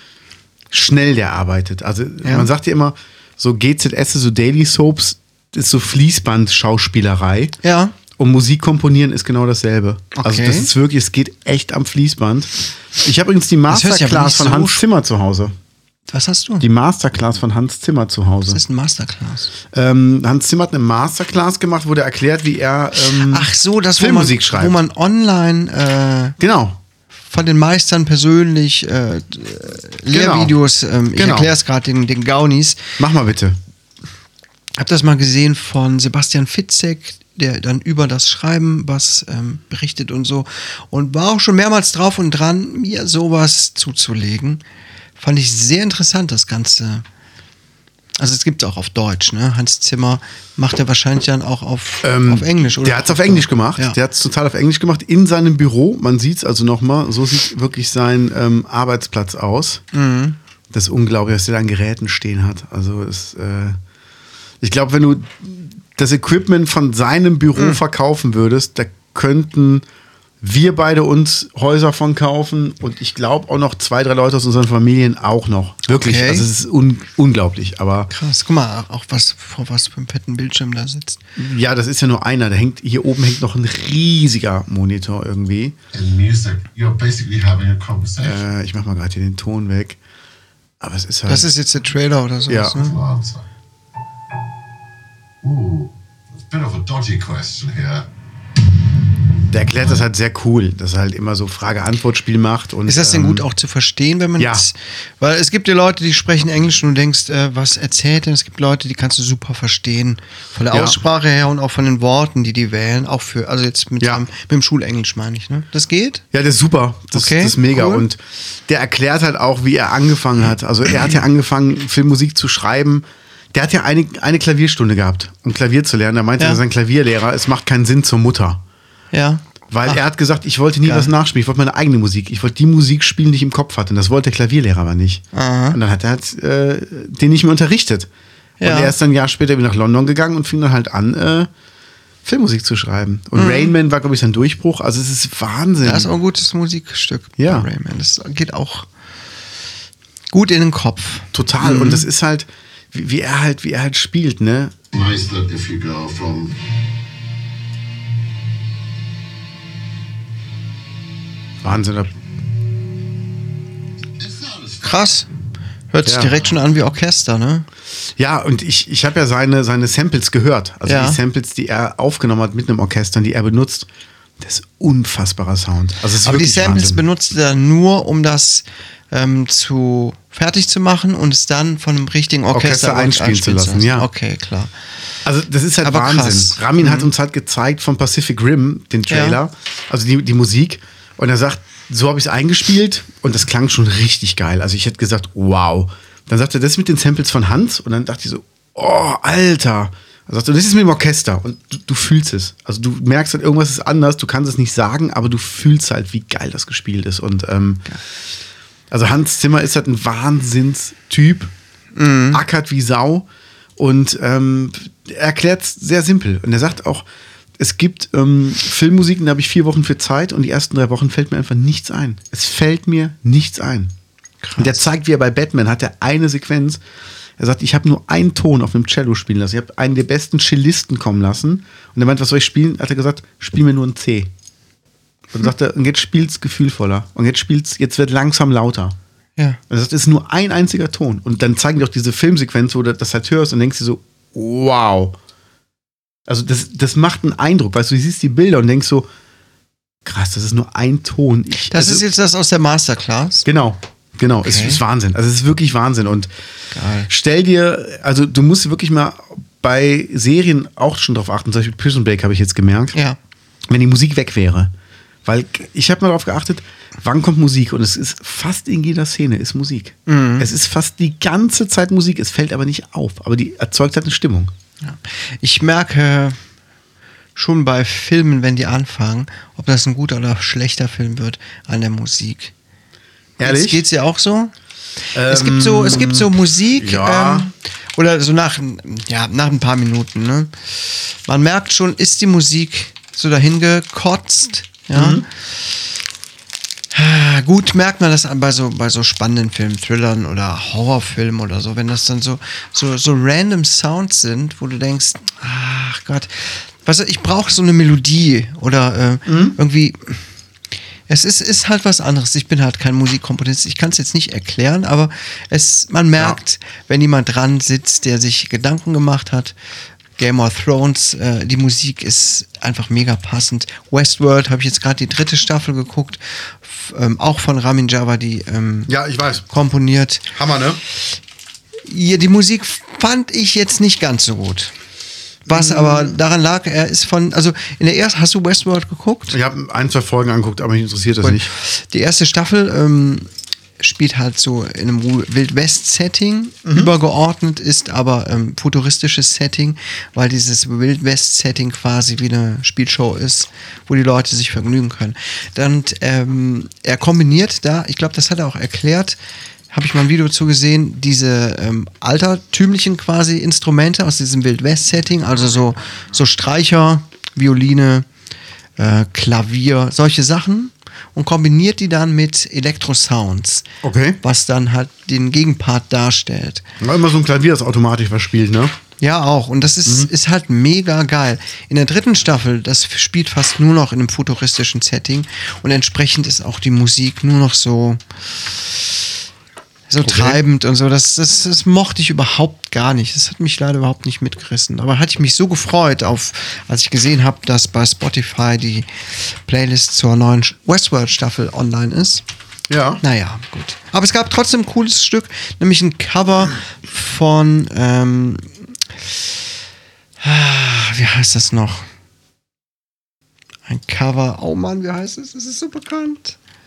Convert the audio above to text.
schnell der arbeitet. Also Ja. man sagt ja immer, so GZS, so Daily Soaps, ist so Fließband-Schauspielerei. Ja. Und Musik komponieren ist genau dasselbe. Also Okay. das ist wirklich, es geht echt am Fließband. Ich habe übrigens die Das hört sich aber Masterclass nicht von so Hans sp- Zimmer zu Hause. Was hast du? Die Masterclass von Hans Zimmer zu Hause. das ist ein Masterclass. Ähm, Hans Zimmer hat eine Masterclass gemacht, wo der erklärt, wie er ähm, Ach so, das, wo man, Filmmusik schreibt. wo man online äh, genau. von den Meistern persönlich äh, d- Lehrvideos, ähm, ich Genau. erkläre es gerade den, den Gaunis, Mach mal bitte. habe das mal gesehen von Sebastian Fitzek, der dann über das Schreiben was ähm, berichtet und so. Und war auch schon mehrmals drauf und dran, mir sowas zuzulegen. Fand ich sehr interessant, das Ganze. Also es gibt es auch auf Deutsch, ne? Hans Zimmer macht er wahrscheinlich dann auch auf, Ähm, auf Englisch, oder? Der hat es auf Englisch gemacht. Ja. Der hat es total auf Englisch gemacht. In seinem Büro, man sieht es also nochmal, so sieht wirklich sein ähm, Arbeitsplatz aus. Mhm. Das ist unglaublich, was der da an Geräten stehen hat. Also es, äh, ich glaube, wenn du das Equipment von seinem Büro Mhm. verkaufen würdest, da könnten wir beide uns Häuser von kaufen und ich glaube auch noch zwei, drei Leute aus unseren Familien auch noch. Wirklich, Okay. also es ist un unglaublich, aber Krass, guck mal, auch was, vor was für einem fetten Bildschirm da sitzt. Ja, das ist ja nur einer. Da hängt, hier oben hängt noch ein riesiger Monitor irgendwie. and music, you're basically having a conversation. Äh, ich mach mal gerade hier den Ton weg. Aber es ist halt. Das ist jetzt der Trailer oder sowas, Ja. ne? That's my answer. Ooh, it's a bit of a dodgy question here. der erklärt das halt sehr cool, dass er halt immer so Frage-Antwort-Spiel macht. Und, Ist das denn ähm, gut auch zu verstehen, wenn man ja. das? Weil es gibt ja Leute, die sprechen Englisch und du denkst, äh, was erzählt denn? Es gibt Leute, die kannst du super verstehen. Von der Ja. Aussprache her und auch von den Worten, die die wählen. Auch für, also jetzt mit, Ja. dem, mit dem Schulenglisch meine ich, ne? Das geht? Ja, das ist super. Das, Okay, das ist mega. cool. Und der erklärt halt auch, wie er angefangen hat. Also er hat ja angefangen, Filmmusik zu schreiben. Der hat ja eine, eine Klavierstunde gehabt, um Klavier zu lernen. Da meinte Ja. sein Klavierlehrer, es macht keinen Sinn zur Mutter. Ja. Weil Ah. er hat gesagt, ich wollte nie was nachspielen, ich wollte meine eigene Musik. Ich wollte die Musik spielen, die ich im Kopf hatte. Und das wollte der Klavierlehrer aber nicht. Aha. Und dann hat er halt, äh, den nicht mehr unterrichtet. Ja. Und er ist dann ein Jahr später wieder nach London gegangen und fing dann halt an, äh, Filmmusik zu schreiben. Und Rain Man war, glaube ich, sein Durchbruch. Also es ist Wahnsinn. Mhm. Das ist auch ein gutes Musikstück. Ja. bei Rayman. Das geht auch gut in den Kopf. Total. Mhm. Und das ist halt, wie, wie er halt, wie er halt spielt, ne? Nice that if you go from Wahnsinn. Da- Krass. Hört sich Ja. direkt schon an wie Orchester, ne? Ja, und ich, ich habe ja seine, seine Samples gehört. Also Ja. die Samples, die er aufgenommen hat mit einem Orchester, und die er benutzt. Das ist unfassbarer Sound. Also es ist Aber die wirklich Samples Wahnsinn. benutzt er nur, um das ähm, zu fertig zu machen und es dann von einem richtigen Orchester, Orchester einspielen zu lassen, ja. Okay, klar. Also das ist halt Aber Wahnsinn. krass. Mhm. Ramin hat uns halt gezeigt vom Pacific Rim, den Trailer, also die, die Musik. Und er sagt, so habe ich es eingespielt und das klang schon richtig geil. Also ich hätte gesagt, wow. Dann sagte er, das ist mit den Samples von Hans und dann dachte ich so, oh, Alter. Er sagte, das ist mit dem Orchester und du, du fühlst es. Also du merkst halt, irgendwas ist anders, du kannst es nicht sagen, aber du fühlst halt, wie geil das gespielt ist. Und ähm, also Hans Zimmer ist halt ein Wahnsinnstyp, ackert wie Sau und ähm, erklärt es sehr simpel. Und er sagt auch, es gibt ähm, Filmmusiken, da habe ich vier Wochen für Zeit und die ersten drei Wochen fällt mir einfach nichts ein. Es fällt mir nichts ein. Und der zeigt, wie er bei Batman hat, er eine Sequenz. Er sagt, ich habe nur einen Ton auf einem Cello spielen lassen. Ich habe einen der besten Cellisten kommen lassen. Und er meint, was soll ich spielen? Hat er gesagt, spiel mir nur ein C. Und sagt er, und jetzt spielt's gefühlvoller. Und jetzt spielt's, jetzt wird langsam lauter. Ja. Und er sagt, es Also ist nur ein einziger Ton. Und dann zeigen die auch diese Filmsequenz, wo du das halt hörst und denkst dir so, wow. Also das, das macht einen Eindruck, weißt du, du siehst die Bilder und denkst so, krass, das ist nur ein Ton. Ich, Das also, ist jetzt das aus der Masterclass. Genau, genau. Es Okay. ist Wahnsinn. Also es ist wirklich Wahnsinn. Und Geil. stell dir, also du musst wirklich mal bei Serien auch schon drauf achten. Zum Beispiel Prison Break habe ich jetzt gemerkt Ja. wenn die Musik weg wäre. Weil ich habe mal darauf geachtet, wann kommt Musik? Und es ist fast in jeder Szene ist Musik. Mhm. Es ist fast die ganze Zeit Musik, es fällt aber nicht auf. Aber die erzeugt halt eine Stimmung. Ja. Ich merke schon bei Filmen, wenn die anfangen, ob das ein guter oder schlechter Film wird, an der Musik. Ehrlich? Ähm, Jetzt geht's ja auch so. es gibt so, es gibt so Musik ja. ähm, oder so nach, ja, nach ein paar Minuten. Ne? Man merkt schon, ist die Musik so dahin gekotzt. Ja. Mhm. Ah, Gut merkt man das an bei so, bei so spannenden Filmen, Thrillern oder Horrorfilmen oder so, wenn das dann so, so, so random Sounds sind, wo du denkst, ach Gott, weißt du, ich brauche so eine Melodie oder äh, Mhm. irgendwie. Es ist, ist halt was anderes. Ich bin halt kein Musikkomponist. Ich kann es jetzt nicht erklären, aber es, man merkt, wenn jemand dran sitzt, der sich Gedanken gemacht hat. Game of Thrones, äh, die Musik ist einfach mega passend. Westworld habe ich jetzt gerade die dritte Staffel geguckt, f- ähm, auch von Ramin Javadi ähm, Ja, ich weiß. komponiert. Hammer, ne? Ja, die Musik fand ich jetzt nicht ganz so gut. Was aber daran lag, er ist von, also in der ersten, hast du Westworld geguckt? Ich habe ein, zwei Folgen angeguckt, aber mich interessiert das Und nicht. Die erste Staffel ähm, spielt halt so in einem Ru- Wildwest-Setting. Übergeordnet ist aber ähm, futuristisches Setting, weil dieses Wildwest-Setting quasi wie eine Spielshow ist, wo die Leute sich vergnügen können. Dann ähm, er kombiniert da, ich glaube, das hat er auch erklärt, habe ich mal ein Video zu gesehen, diese ähm, altertümlichen quasi Instrumente aus diesem Wildwest-Setting, also so, so Streicher, Violine, äh, Klavier, solche Sachen und kombiniert die dann mit Elektro-Sounds. Okay. Was dann halt den Gegenpart darstellt. War immer so ein Klavier, das automatisch was spielt, ne? Mhm. Ja, auch. Und das ist, ist halt mega geil. In der dritten Staffel, das spielt fast nur noch in einem futuristischen Setting. Und entsprechend ist auch die Musik nur noch so, so treibend und so. Das, das, das mochte ich überhaupt gar nicht. Das hat mich leider überhaupt nicht mitgerissen. Aber hatte ich mich so gefreut, auf, als ich gesehen habe, dass bei Spotify die Playlist zur neuen Westworld-Staffel online ist. Ja. Naja, gut. Aber es gab trotzdem ein cooles Stück, nämlich ein Cover von, ähm, ah, wie heißt das noch? Ein Cover, oh Mann, wie heißt es? Es ist so bekannt.